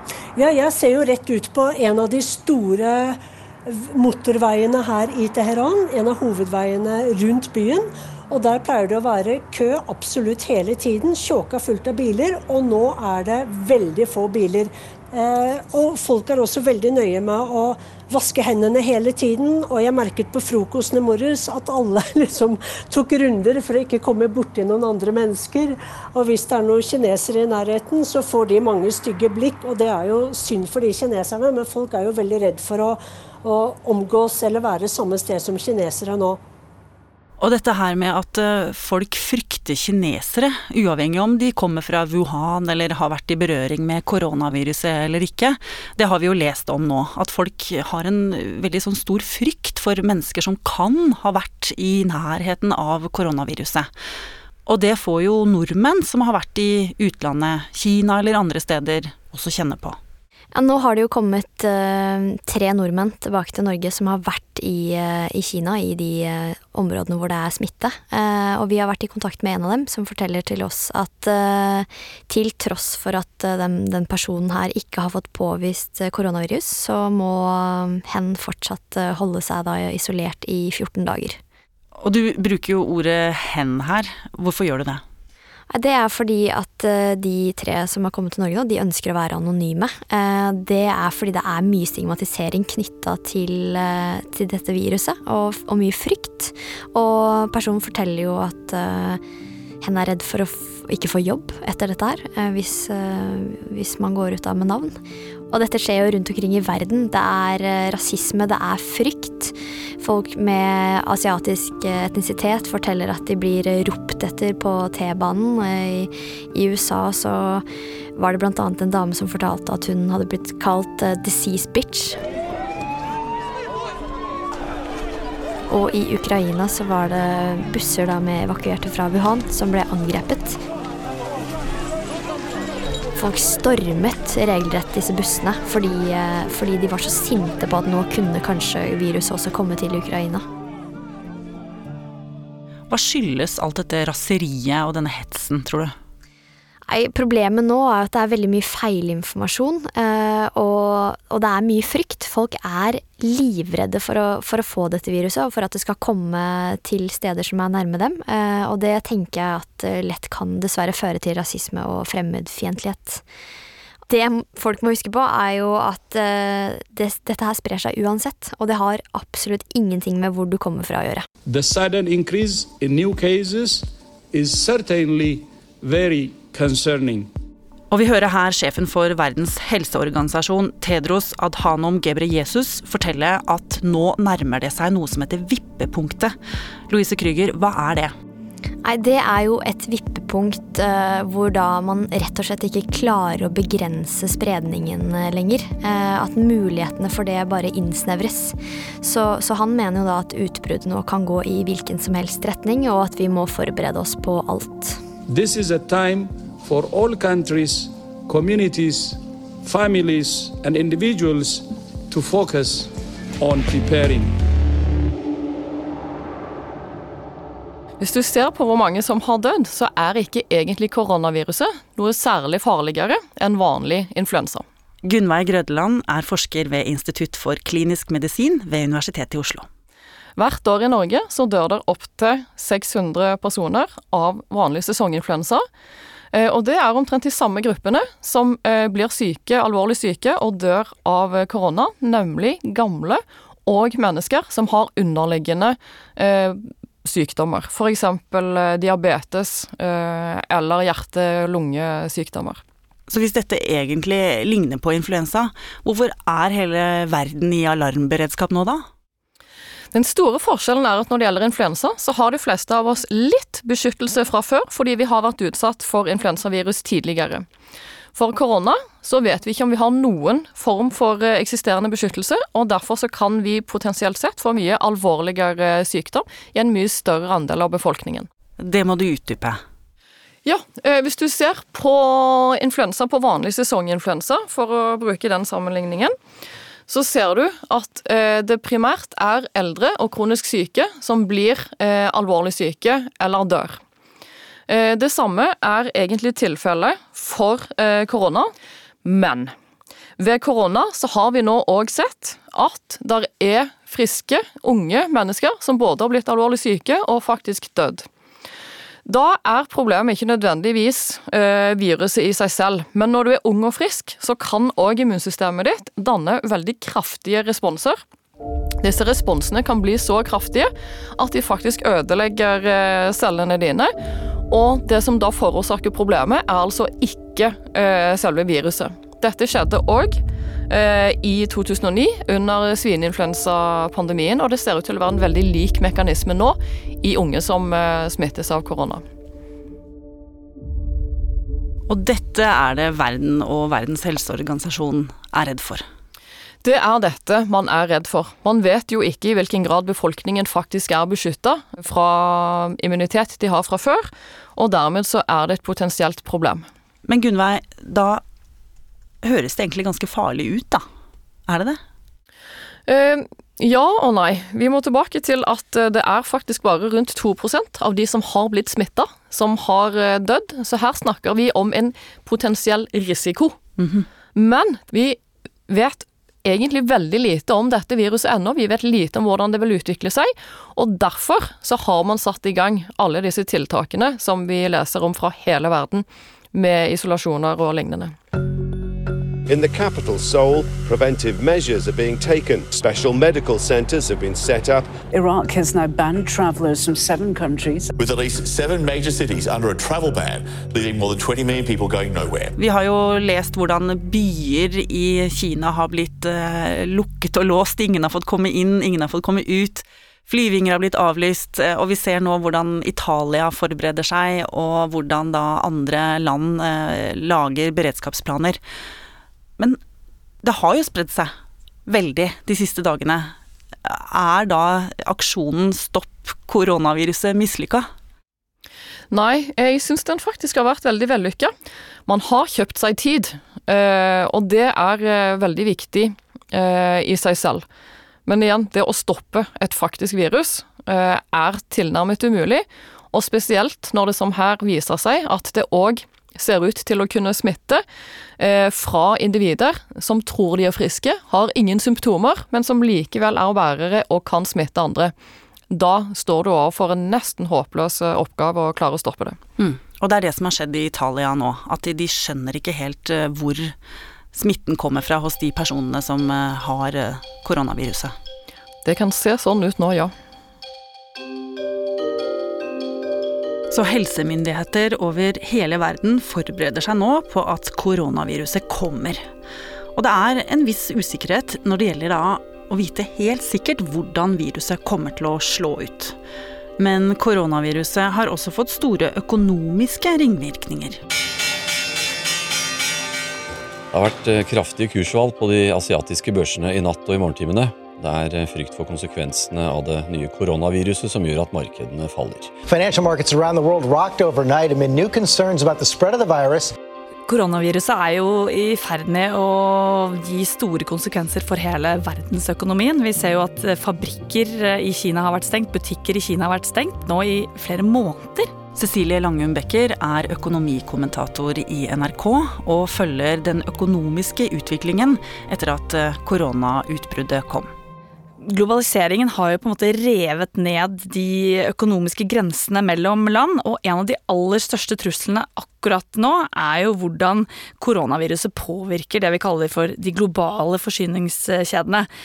Ja, jeg ser jo rett ut på en av de store motorveiene her i Teheran. En av hovedveiene rundt byen. Og der pleier det å være kø absolutt hele tiden. Tjåka fullt av biler. Og nå er det veldig få biler. Eh, og folk er også veldig nøye med å vaske hendene hele tiden. Og jeg merket på frokosten i morges at alle liksom tok runder for å ikke komme borti noen andre mennesker. Og hvis det er noen kinesere i nærheten, så får de mange stygge blikk. Og det er jo synd for de kineserne, men folk er jo veldig redd for å, å omgås eller være samme sted som kinesere nå. Og dette her med at eh, folk frykter kinesere, uavhengig om de kommer fra Wuhan eller har vært i berøring med koronaviruset eller ikke, det har vi jo lest om nå. At folk har en veldig sånn stor frykt for mennesker som kan ha vært i nærheten av koronaviruset. Og det får jo nordmenn som har vært i utlandet, Kina eller andre steder, også kjenne på. Ja, nå har det jo kommet uh, tre nordmenn tilbake til Norge som har vært i, uh, i Kina, i de uh, områdene hvor det er smitte. Og vi har vært i kontakt med en av dem, som forteller til oss at til tross for at den, den personen her ikke har fått påvist koronavirus, så må hen fortsatt holde seg da isolert i 14 dager. Og du bruker jo ordet 'hen' her. Hvorfor gjør du det? Det er fordi at eh, de tre som har kommet til Norge nå, de ønsker å være anonyme. Eh, Det er fordi det er mye stigmatisering knytta til, eh, til dette viruset, og, og mye frykt. Og personen forteller jo at uh, hen er redd for å ikke få jobb etter dette her, hvis, uh, hvis man går ut av med navn. Og dette skjer jo rundt omkring i verden. Det er rasisme, det er frykt. Folk med asiatisk eh, etnisitet forteller at de blir eh, ropt etter på T-banen. Eh, I, USA så var det annet en dame som fortalte at hun hadde blitt kalt eh, 'disease bitch'. Og i Ukraina så var det busser da med evakuerte fra Wuhan som ble angrepet. Folk stormet regelrett disse bussene fordi, eh, fordi de var så sinte på at nå kunne kanskje viruset også komme til Ukraina. Hva skyldes alt dette raseriet og denne hetsen, tror du? Nei, Problemet nå er at det er veldig mye feilinformasjon, eh, og, og, det er mye frykt. Folk er livredde for å, for å, få dette viruset, og for at det skal komme til steder som er nærme dem. Eh, og det tenker jeg at eh, lett kan dessverre føre til rasisme og fremmedfiendtlighet. Det folk må huske på, er jo at det, dette her sprer seg uansett, og det har absolutt ingenting med hvor du kommer fra å gjøre. The sudden increase in new cases is certainly very concerning. Og vi hører her sjefen for Verdens helseorganisasjon, Tedros Adhanom Gebreyesus, fortelle at nå nærmer det seg noe som heter vippepunktet. Louise Krüger, hva er det? Nei, Det er jo et vippepunkt eh, hvor da man rett og slett ikke klarer å begrense spredningen uh, lenger. Eh, at mulighetene for det bare innsnevres. Så, så, han mener jo da at utbruddet nå kan gå i hvilken som helst retning, og at vi må forberede oss på alt. This is a time for all countries, communities, families, and individuals to focus on preparing. Hvis du ser på hvor mange som har dødd, så er ikke egentlig koronaviruset noe særlig farligere enn vanlig influensa. Gunnveig Grødeland er forsker ved Institutt for klinisk medisin ved Universitetet i Oslo. Hvert år i Norge så dør det opptil 600 personer av vanlig sesonginfluensa. Eh, og det er omtrent de samme gruppene som eh, blir syke, alvorlig syke og dør av korona, nemlig gamle og mennesker som har underliggende eh, sykdommer. F.eks. diabetes eller hjerte-lungesykdommer. Så hvis dette egentlig ligner på influensa, hvorfor er hele verden i alarmberedskap nå da? Den store forskjellen er at når det gjelder influensa, så har de fleste av oss litt beskyttelse fra før, fordi vi har vært utsatt for influensavirus tidligere. For korona så vet vi ikke om vi har noen form for eh, eksisterende beskyttelse, og derfor så kan vi potensielt sett få mye alvorligere sykdom i en mye større andel av befolkningen. Det må du utdype. Ja, eh, hvis du ser på influensa, på vanlig sesonginfluensa, for å bruke den sammenligningen, så ser du at eh, det primært er eldre og kronisk syke som blir eh, alvorlig syke eller dør. Eh, det samme er egentlig tilfellet for korona, men ved korona så har vi nå òg sett at det er friske, unge mennesker som både har blitt alvorlig syke og faktisk dødd. Da er problemet ikke nødvendigvis eh, viruset i seg selv, men når du er ung og frisk, så kan òg immunsystemet ditt danne veldig kraftige responser. Disse responsene kan bli så kraftige at de faktisk ødelegger eh, cellene dine. Og det som da forårsaker problemet, er altså ikke eh, selve viruset. Dette skjedde òg i 2009 under svineinfluensapandemien, og det ser ut til å være en veldig lik mekanisme nå i unge som eh, smittes av korona. Og dette er det verden og Verdens helseorganisasjon er redd for. Det er dette man er redd for. Man vet jo ikke i hvilken grad befolkningen faktisk er beskytta fra immunitet de har fra før, og dermed så er det et potensielt problem. Men Gunnveig, da høres det egentlig ganske farlig ut, da. Er det det? Uh, ja og nei. Vi må tilbake til at eh, det er faktisk bare rundt 2% av de som har blitt smitta, som har eh, dødd. Så her snakker vi om en potensiell risiko. Mm -hmm. Men vi vet egentlig veldig lite om dette viruset ennå. Vi vet lite om hvordan det vil utvikle seg. Og derfor så har man satt i gang alle disse tiltakene som vi leser om fra hele verden, med isolasjoner og lignende. In the capital, Seoul, preventive measures are being taken. Special medical centres have been set up. Iraq has now banned travellers from seven countries. With at least seven major cities under a travel ban, leaving more than 20 million people going nowhere. Vi har jo lest hvordan byer i Kina har blitt uh, lukket og låst. Ingen har fått komme inn, ingen har fått komme ut. Flyvinger har blitt avlyst, eh, og vi ser nå hvordan Italia forbereder seg, og hvordan da andre land uh, lager beredskapsplaner. Men det har jo spredd seg veldig de siste dagene. Er da aksjonen Stopp koronaviruset mislykka? Nei, jeg syns den faktisk har vært veldig vellykka. Man har kjøpt seg tid, eh, og det er eh, veldig viktig eh, i seg selv. Men igjen, det å stoppe et faktisk virus er tilnærmet umulig, og spesielt når det som her viser seg at det òg ser ut til å kunne smitte fra individer som tror de er friske, har ingen symptomer, men som likevel er bærere og kan smitte andre da står du overfor en nesten håpløs eh, oppgave å klare å stoppe det. Mm. Og det er det som har skjedd i Italia nå, at de, de skjønner ikke helt uh, hvor smitten kommer fra hos de personene som uh, har koronaviruset. Det kan se sånn ut nå, ja. Så helsemyndigheter over hele verden forbereder seg nå på at koronaviruset kommer. Og det er en viss usikkerhet når det gjelder da å vite helt sikkert hvordan viruset kommer til å slå ut. Men koronaviruset har også fått store økonomiske ringvirkninger. Det har vært eh, kraftige kursvalg på de asiatiske børsene i natt og i morgentimene. Det er eh, frykt for konsekvensene av det nye koronaviruset som gjør at markedene faller. Financial markets around the world rocked overnight amid new concerns about the spread of the virus. Koronaviruset er jo i ferd med å gi store konsekvenser for hele verdensøkonomien. Vi ser jo at fabrikker i Kina har vært stengt, butikker i Kina har vært stengt nå i flere måneder. Cecilie Langum Becker er økonomikommentator i NRK og følger den økonomiske utviklingen etter at koronautbruddet kom globaliseringen har jo på en måte revet ned de økonomiske grensene mellom land, og en av de aller største truslene akkurat nå er jo hvordan koronaviruset påvirker det vi kaller for de globale forsyningskjedene.